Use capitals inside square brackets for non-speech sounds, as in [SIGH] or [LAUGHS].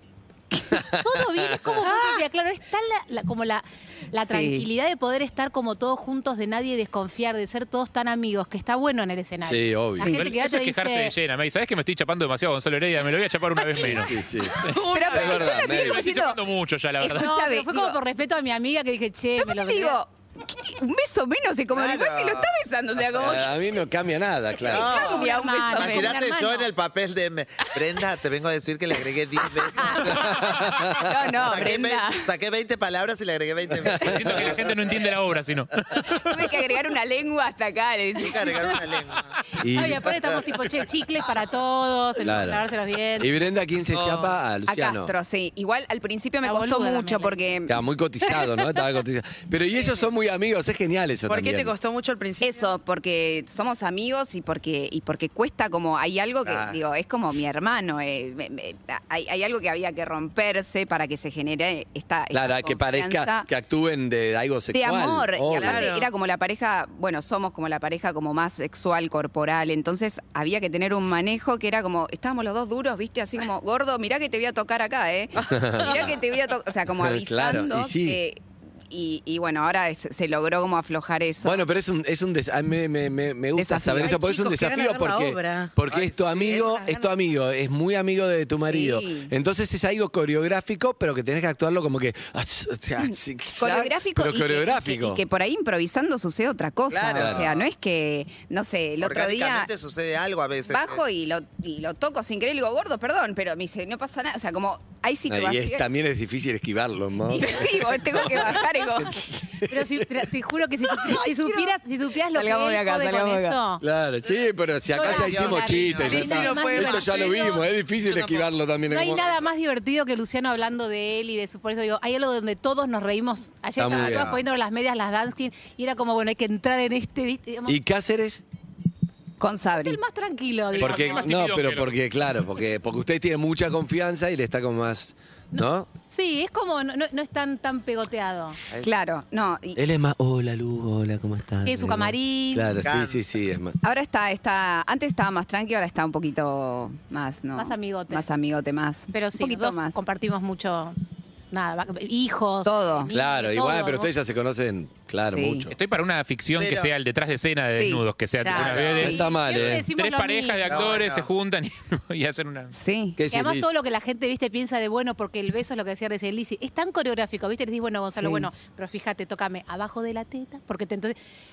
Todo bien, es como mucho, día, claro, es tal la, la- como la, la Sí. tranquilidad de poder estar como todos juntos, de nadie desconfiar, de ser todos tan amigos, que está bueno en el escenario. Sí, La obvio. Sí. gente que ya Eso te es quejarse de dice, llena, May. ¿Sabes que me estoy chapando demasiado a Gonzalo Heredia? Me lo voy a chapar una vez menos. Sí, sí. Pero aparte verdad, May. yo la miro como Me estoy diciendo, chapando mucho ya, la verdad. no, Chávez, pero fue como digo- por respeto a mi amiga que dije, che, pero me lo aparte creo". digo, ¿qué ti- un beso menos es como Claro. igual si lo está besando, o sea, como... A mí no cambia nada, claro. Claro, como mira, un hermano, beso como un menos. [LAUGHS] Imagínate yo hermano. en el papel de me- Brenda, te vengo a decir que le agregué 10 veces. No, no, saqué, ve- Brenda. saqué 20 palabras y le agregué 20 veces. Siento que la gente no entiende la obra, sino. Tuve que agregar una lengua hasta acá, le Tengo decía. que agregar una lengua. Y, Ay, aparte estamos tipo, che, chicles para todos, el Claro. lavarse los y dientes. Brenda, ¿quién se chapa? A A Luciano. Castro, sí. Igual al principio me La costó boluda mucho también porque Estaba muy cotizado, ¿no? Estaba cotizado. Pero y ellos son muy amigos, es genial eso ¿Por qué también. te costó mucho al principio? eso, porque somos amigos y porque y porque cuesta como hay algo que Claro. digo es como mi hermano, eh, me- me- hay, hay algo que había que romperse para que se genere esta, esta Claro, que parezca confianza que actúen de algo de sexual. amor y obvio. aparte Claro. era como la pareja, bueno, somos como la pareja como más sexual corporal, entonces había que tener un manejo que era como estábamos los dos duros, viste, así como gordo, mirá que te voy a tocar acá, [LAUGHS] eh, mirá que te voy a tocar, o sea, como Claro, avisando y sí. que- y, y bueno, ahora es- se logró como aflojar eso. Bueno, pero es un, es un des- a mí me, me- me gusta Desafío. saber Ay, eso, porque es un chicos, qué desafío ganas de ver la porque, obra. porque Ay, es tu sí, amigo, ganas. es tu amigo, es muy amigo de tu marido. Sí. Entonces es algo coreográfico, pero que tenés que actuarlo como que ah, Mm, coreográfico pero y que- coreográfico. y Que, y que por ahí improvisando sucede otra cosa. Claro. O sea, no es que, no sé, el otro día Orgánicamente sucede algo a veces. bajo y lo, y lo toco sin querer y digo, gordo, perdón, pero me dice, no pasa nada. O sea, como hay Ah, y es- situaciones. también es difícil esquivarlo, ¿no? Y sí, vos tengo que bajar y digo, Pero si, pero te juro [LAUGHS] que si, supieras- si supieras, si supieras lo Salgamos que de él acá, jode con salgamos de acá. eso. [LAUGHS] Claro, sí, pero si acá Yo ya la- hicimos yo- chistes, ya Sí, está. sí, no puede eso ya lo Marcelo. vimos, es Yo difícil tampoco. esquivarlo también. No hay como- nada más divertido que Luciano hablando de él y de su. Por eso digo, hay algo donde todos nos reímos. Está Ayer muy estaban bien. todas poniendo las medias, las dancing, y era como, bueno, hay que entrar en este, ¿viste? Digamos, ¿Y Cáceres? con es el Sabri. más tranquilo, digo. Porque, más no, tímido pero que los- porque, claro, porque, porque usted tiene mucha confianza y le está como más, ¿no? Sí, es como, no, no- no es tan, tan pegoteado. Claro, no. y- Él es más, hola Lu, hola, ¿cómo estás? Tiene su camarín. Claro, sí, Can- sí, sí, es más. Ahora está, está, antes estaba más tranqui, ahora está un poquito más, ¿no? Más amigote. Más amigote, más. Pero un sí, poquito nosotros más. compartimos mucho nada, va- hijos. Todo. niños, Claro, igual, todo, pero ¿no? ustedes ya se conocen, claro, Sí. mucho. Estoy para una ficción que Pero- sea el detrás de escena de Sí, desnudos, que sea tipo claro. una vez de- Sí. está mal, Siempre ¿eh? decimos tres lo parejas de mismo. actores No, se bueno. juntan y, [LAUGHS] y hacen una. Sí. ¿Qué Y además decís? todo lo que la gente, viste, piensa de bueno, porque el beso es lo que decía recién Lizzy, es tan coreográfico, viste, le decís, bueno, Gonzalo, Sí. bueno, pero fíjate, tócame abajo de la teta, porque te entonces...